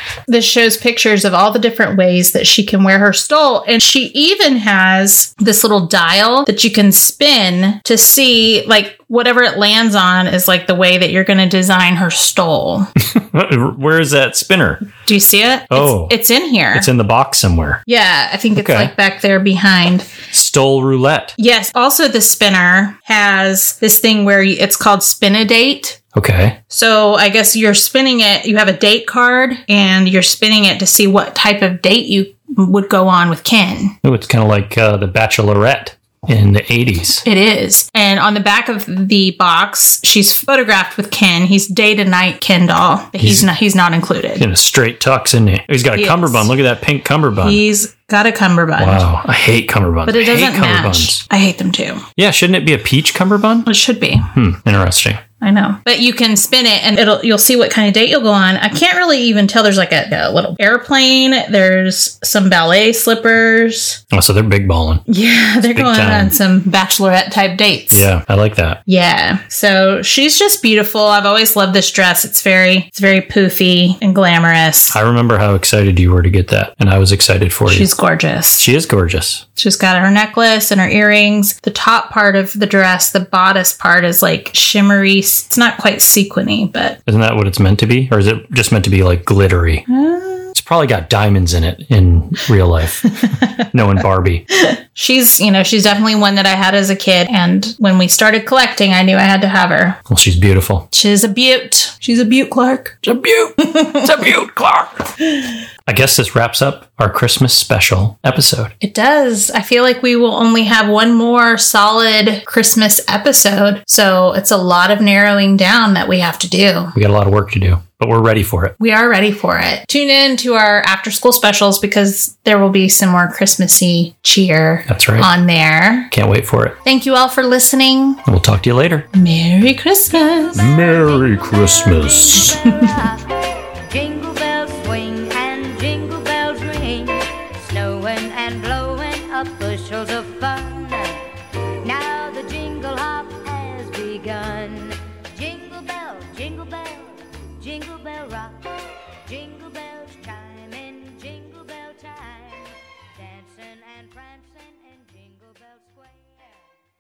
this shows pictures of all the different ways that she can wear her stole. And she even has this little dial that you can spin to see, like, whatever it lands on is like the way that you're going to design her stole. Where is that spinner? Do you see it? Oh. It's, it's in here. It's in the box somewhere. yeah, I think it's Okay. like back there behind. Stole roulette. Yes, also the spinner has this thing where you, it's called spin a date. Okay. So I guess you're spinning it, you have a date card and you're spinning it to see what type of date you would go on with Ken. Ooh, it's kind of like uh, the Bachelorette in the '80s. It is. And on the back of the box, she's photographed with Ken. He's day to night Ken doll, but he's, He's- not he's not included. In a straight tux, isn't he? He's got a Yes. cummerbund. Look at that pink cummerbund. He's got a cummerbund. wow, I hate cummerbunds. But it I hate doesn't match. cummerbunds. I hate them too. Yeah, shouldn't it be a peach cummerbund? It should be. Hmm, interesting. I know. But you can spin it and it'll you'll see what kind of date you'll go on. I can't really even tell. There's like a, a little airplane. There's some ballet slippers. Oh, so they're big balling. Yeah, they're big going time. on some bachelorette type dates. Yeah, I like that. Yeah. So she's just beautiful. I've always loved this dress. It's very it's very poofy and glamorous. I remember how excited you were to get that, and I was excited for you. She's gorgeous. She is gorgeous. She's got her necklace and her earrings. The top part of the dress, the bodice part is like shimmery. It's not quite sequiny, but Isn't that what it's meant to be, or is it just meant to be like glittery? Uh. It's probably got diamonds in it in real life. no, in Barbie. she's, you know, she's definitely one that I had as a kid. And when we started collecting, I knew I had to have her. Well, she's beautiful. She's a butte. She's a butte, Clark. It's a beaut. It's a beaut, Clark. I guess this wraps up our Christmas special episode. It does. I feel like we will only have one more solid Christmas episode. So it's a lot of narrowing down that we have to do. We got a lot of work to do, but we're ready for it. We are ready for it. Tune in to our after school specials because there will be some more Christmassy cheer That's right. on there. Can't wait for it. Thank you all for listening. And we'll talk to you later. Merry Christmas. Merry Christmas. jingle bells swing and jingle bells ring, snowing and blowing up bushels of fun. Now the jingle hop has begun. Jingle bells. Jingle bell, jingle bell rock. Jingle bells chime in jingle bell time. Dancing and prancing in Jingle Bell Square.